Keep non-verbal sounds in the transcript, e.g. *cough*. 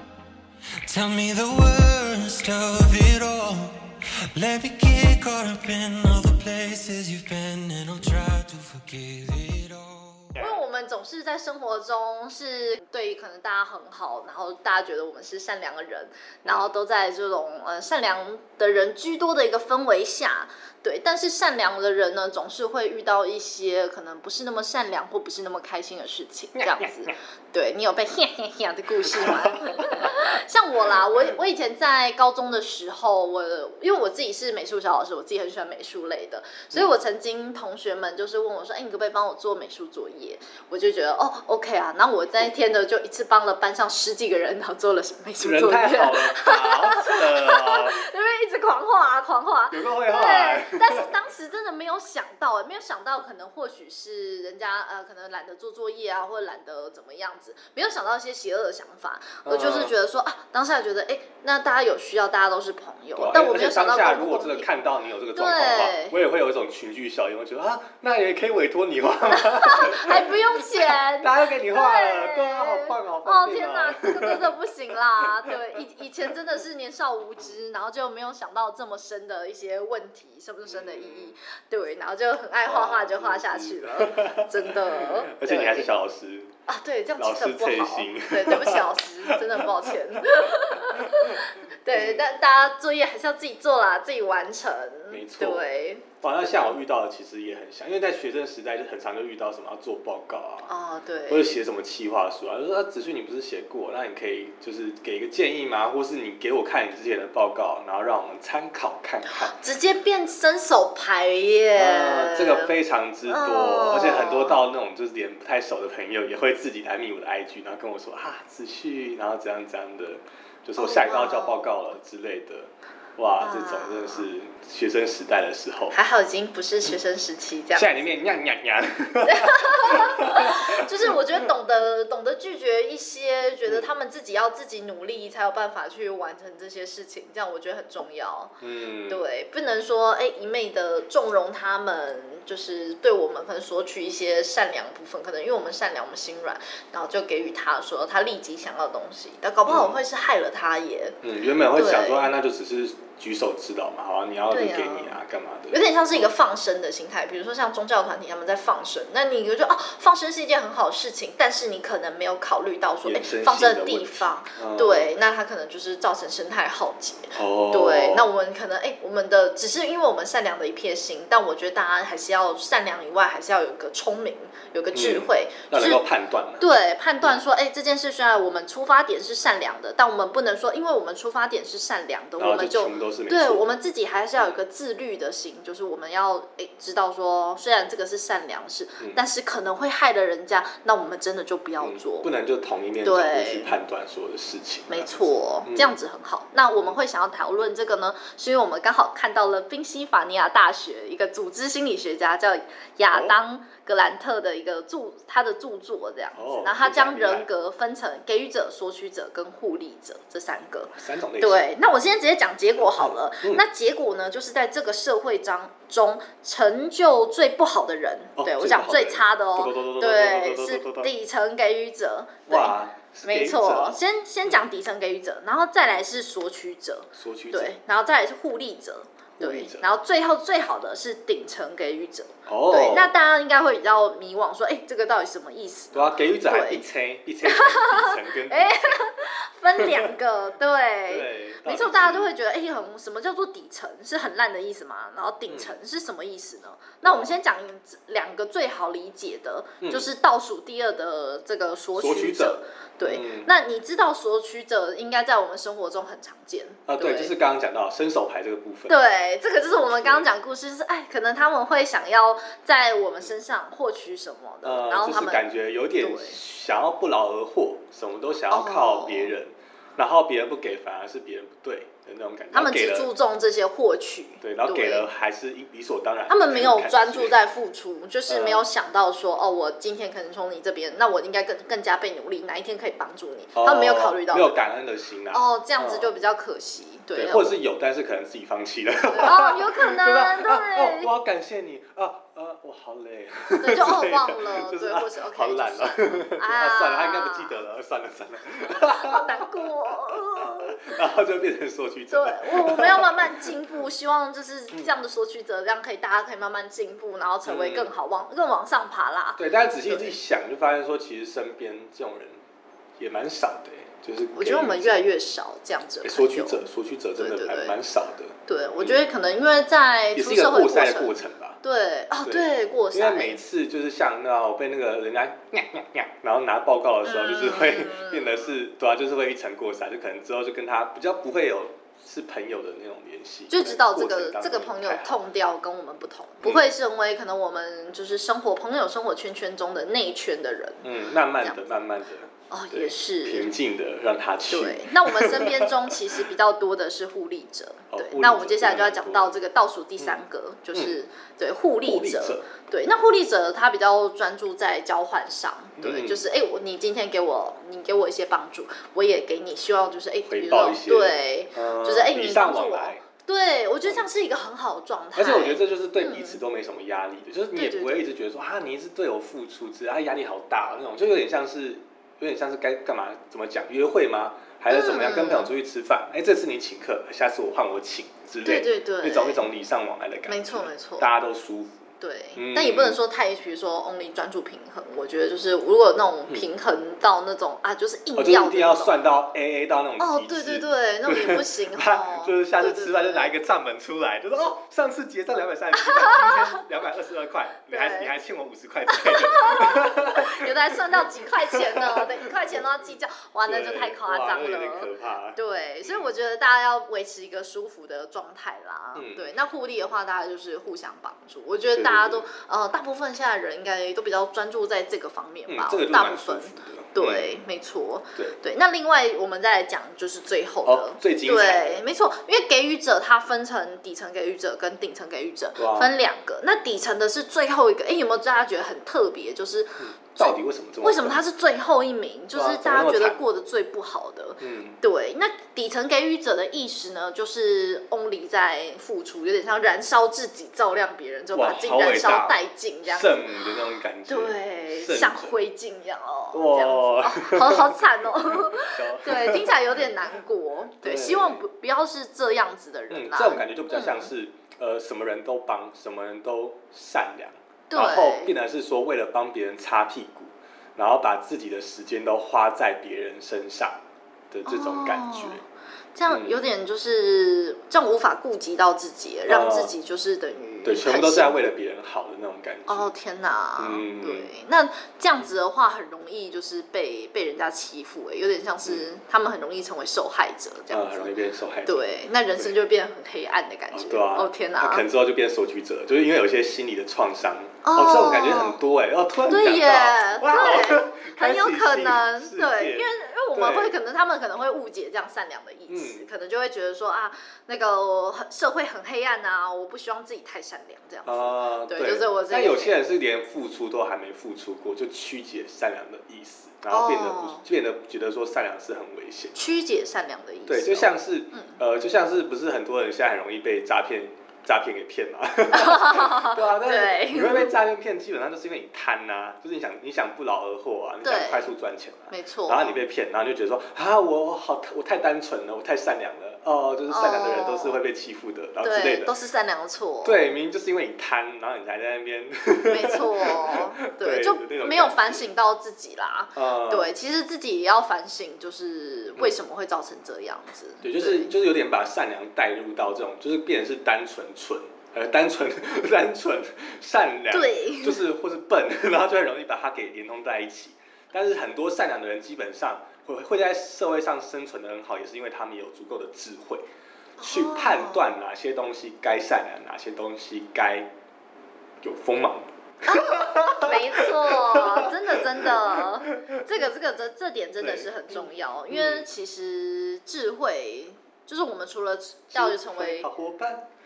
Tell me the worst of it all. Let me get caught up in all the places you've been, and I'll try to forgive it all. 因为我们总是在生活中是对可能大家很好，然后大家觉得我们是善良的人，然后都在这种呃善良的人居多的一个氛围下，对。但是善良的人呢，总是会遇到一些可能不是那么善良或不是那么开心的事情，这样子。对你有被 *laughs* 嘿嘿嘿的故事吗？ *laughs* 像我啦，我我以前在高中的时候，我因为我自己是美术小老师，我自己很喜欢美术类的，嗯所以我曾经同学们就是问我说：“哎、你可不可以帮我做美术作业？”我就觉得哦，OK 啊。然后我那一天呢，就一次帮了班上十几个人，然后做了美术人作太业， *laughs* 好了吧，好扯哦，那边一直狂画啊，狂画。有个会画欸。 *laughs* 对，但是当时真的没有想到、欸，没有想到，可能或许是人家呃，可能懒得做作业啊，或者懒得怎么样子，没有想到一些邪恶的想法。嗯我就是觉得说啊，当下觉得哎、欸那大家有需要，大家都是朋友，对啊但我而没且有想到当下公如不果公真的平看到你有这个状况的话对，我也会有一种群聚效应，我觉得啊，那也可以委托你 *laughs* 画吗？还哎不用钱。大家都给你画了，对对啊，好棒好哦方便天啊！这个真的不行 *laughs* 啦！对，以以前真的是年少无知，然后就没有想到这么深的一些问题，深不深的意嗯义，对，然后就很爱画画就画下去了，真的。嗯而且你还是对小老师，啊，对，这样老其实很师不退好心。对，对不起老师，真的很抱 *laughs* 歉。嗯对，但大家作业还是要自己做啦，自己完成。没错对，哇，那像我遇到的其实也很像，因为在学生时代就很常就遇到什么要做报告啊，哦，或对，者写什么企划书啊，就说啊子旭你不是写过，那你可以就是给一个建议吗？或是你给我看你之前的报告，然后让我们参考 *laughs* 看看。直接变伸手牌耶。呃，这个非常之多，哦而且很多到那种就是连不太熟的朋友也会自己来密我的 IG，然后跟我说啊子旭，然后怎样怎样的，就哦说我下一个要交报告了之类的。哇，这种真的是学生时代的时候，还好已经不是学生时期这样现。在里面 *laughs* 酿酿酿。就是我觉得懂得懂得拒绝一些，觉得他们自己要自己努力才有办法去完成这些事情，这样我觉得很重要。嗯，对，不能说哎一昧的纵容他们，就是对我们可能索取一些善良部分，可能因为我们善良，我们心软，然后就给予他说他立即想要的东西，但搞不好嗯会是害了他耶，嗯，原本会想对说啊，那就只是举手之劳嘛，好啊，你要就对给啊你啊，干嘛的？有点像是一个放生的心态。比如说像宗教团体他们在放生，那你就觉得哦，放生是一件很好的事情，但是你可能没有考虑到说，哎衍生，放性生的地问题方，嗯对，那它可能就是造成生态浩劫。哦，对，那我们可能哎、我们的只是因为我们善良的一片心，但我觉得大家还是要善良以外，还是要有个聪明，有个智慧，要就嗯是能够判断嘛。对判断说，哎、这件事虽然我们出发点是善良的，但我们不能说，因为我们出发点是善良的，然我后们就就全部都是没对错我们自己还是要有一个自律的心，就是我们要哎、知道说，虽然这个是善良事，嗯但是可能会害了人家，那我们真的就不要嗯做，不能就同一面角度对去判断所有的事情。没，错，嗯这样子很好。那我们会想要讨论这个呢，是因为我们刚好看到了宾夕法尼亚大学一个组织心理学家叫哦亚当格兰特的一个著他的著作这样子哦，然后他将听起来厉害人格分成给予者、索取者跟互利者这三个。三种类 *laughs* 型。对，那我现在直接讲结果好了。嗯那结果呢，就是在这个社会章中，成就最不好的人，哦对我最讲不好的最人差的哦咚咚，咚咚咚对，咚咚是咚咚咚底层给予者，对，哇，是给没予错，者先先讲底层给予者，然后再来是索取者，索取者，对，然后再来是互利者，互对利者，然后最后最好的是顶层给予者，哦，对，那大家应该会比较迷惘，说，哎，这个到底什么意思？对啊，给予者还对一层一层 *laughs* 一层跟哎，分两个，对。 *laughs* 对，没错，大家都会觉得，哎、很什么叫做底层是很烂的意思嘛？然后嗯顶层是什么意思呢？那我们先讲两个最好理解的，嗯就是倒数第二的这个索索取取者对，嗯那你知道索取者应该在我们生活中很常见啊，对，就是刚刚讲到伸手牌这个部分，对，这个就是我们刚刚讲故事，就是哎，可能他们会想要在我们身上获取什么的，呃，然后就他是们感觉有点对想要不劳而获，什么都想要靠哦别人，然后别人不给，反而是别人不对的那种感觉。他们然后只给注了，重这些获取，对，然后给了还是理所当然的他那种们感没觉。有专注在付出，就是嗯没有想到说，哦，我今天可能从你这边，那我应该更更加被努力，哪一天可以帮助你？哦，他们没有考虑到没，有感恩的心啊。哦，这样子嗯就比较可惜，对对，，或者是有，但是可能自己放弃了。 *laughs* 哦，有可就是啊能，啊 *laughs* 哦，我对，要感谢你啊啊，我好累， *laughs* 对，就哦之类的忘了， *laughs* 就是对，啊或是 OK，好懒就了，算了 *laughs* 啊啊，算了，他应该不记得了，算了算了，好难过哦。然后就变成说对去真的，我，我们要慢慢进步，希望就是这样的索取者，这样可以大家可以慢慢进步，然后成为更好往更往上爬啦。嗯对，但是仔细一想，就发现说其实身边这种人也蛮少的，欸就是我觉得我们给越来越少这样子的诶朋索取友。者，索取者真的对对还对蛮少的，对，我觉得可能因为在嗯也是出一社个会过过筛的过程，程吧。对啊，对对过因为筛，每次就是像那我被那个人家呀呀呀，然后拿报告的时候，就是会嗯 *laughs* 变得是，对啊，就是会一层过筛，就可能之后就跟他比较不会有是朋友的那种联系，就知道这可个能过程当中这个朋友不太好，嗯痛调跟我们不同，不会成为可能我们就是生活朋友生活圈圈中的那一圈的人嗯，慢慢这的，慢慢的，哦，对也平是。静的让他去，对，那我们身边中其实比较多的是互利者，哦对互利。那者我们接下来就要讲到嗯这个倒数第三个，就是对互利互利者，对，那互利者他比较专注在交换上，对，嗯就是哎、诶我你今天给我你给我一些帮助，我也给你，希望就是哎，诶回比如报说一些对，嗯就是哎、礼你尚帮助往我来，，对我觉得这样是一个很好的状态，嗯嗯而且我觉得这就是对彼此都没什么压力的，就是你也对对不会一直觉得说啊，你一直对我付出，只啊压力好大哦那种，就有点像是有点像是该干嘛怎么讲约会吗？还是怎么样嗯跟朋友出去吃饭？哎、这次你请客，下次我换我请之类对的，对对，那种一种礼尚往来的感觉，没错没错大家都舒服。对，嗯但也不能说太，比如说 only 专注平衡，我觉得就是如果有那种平衡到那种、啊，就是硬我嗯哦就是要一定要的那种算到 A A 到那种哦极，致。对对对，那种也不行哦 *laughs* 他，就是下次对对吃饭就对拿一个账本出来，就说哦，上次结账两百三十七块，今天两百二十二块，你还对你还欠我五十 *laughs* 块之类的。有的还算到几块钱呢， *laughs* 等一块钱都要计较，哇，啊那就对太夸张哇那有点了。可怕。对，所以我觉得大家要维持一个舒服的状态啦。嗯对，那互利的话，大家就是互相帮助。我觉得大家都对呃，大部分现在人应该都比较专注在这个方面嗯吧，，这个就大部蛮舒分。服的。嗯，对，没错。对，对，那另外我们再来讲就是最后的、哦，最精彩的，对，没错，因为给予者他分成底层给予者跟顶层给予者对啊，分两个。那底层的是最后一个，哎，有没有大家觉得很特别？就是到底为什么这么？为什么他？是最后一名？就嗯对啊是怎么大那么家觉得惨过得最不好的。嗯，对，那底层给予者的意识呢，就是 only 在付出，有点像燃烧自己，照亮别人，就哇把自己好伟燃烧大殆尽这样子。圣母的那种感觉，对，圣像者灰烬一样哦，这样子哇，好好惨哦。小对，听起来有点难过。对，对希望不不要是这样子的人啊嗯，啦。这种感觉就比较像是呃，什么人都帮，什么人都善良，对然后变得是说为了帮别人擦屁股，然后把自己的时间都花在别人身上的这种感觉哦。这样嗯有点就是、这样无法顾及到自己，让自己就是等于嗯对，全部很都是在辛苦为了别人好的那种感觉。哦天哪，嗯对，那这样子的话很容易就是被被人家欺负、欸，有点像是他们很容易成为受害者这呃，样很子。容易变受害者。对，那人生就变得很黑暗的感哦觉。，对啊，哦天他哪可，能之后就变索取者，就是因为有一些心理的创伤。哦哦，这种感觉很多哎，哦，突然对想耶到，哇，对 *laughs* 开很启有可新能，世对，界因为因为我们对会可能他们可能会误解这样善良的意思，嗯可能就会觉得说啊，那个很社会很黑暗啊，我不希望自己太善良这样子。啊，对就是我这但个有些人是连付出都还没付出过，就曲解善良的意思，然后变得不、哦变得觉得说善良是很危险。曲解善良的意思哦。对，就像是、呃，就像是不是很多人现在很容易被诈骗诈骗给 *laughs* 骗嘛？对啊，但对是你会被诈骗骗，基本上就是因为你贪呐、就是你想你想不劳而获啊，你想对快速赚钱啊，没错。然后你被骗，然后你就觉得说啊，我我好我太单纯了，我太善良了，哦，就是善良的人都是会被欺负的，然后之类哦对，的都。是善良的错。，对，明明就是因为你贪，然后你才在那边，没错。对， *laughs* 对就有那种没有感觉反省到自己啦。呃，对，其实自己也要反省，就是为什么会造成这样子。对，就是就是有点把善良带入到这种，就是变成是单纯纯，呃，单纯单纯善良，对 *laughs* 就是或是笨，然后就很容易把它给连通在一起。但是很多善良的人基本上会会在社会上生存的很好，也是因为他们有足够的智慧哦去判断哪些东西该善良，哪些东西该有锋芒。没错，真的真的，这个这个这这点真的是很重要，嗯因为其实智慧就是我们除了要就成为好伙伴，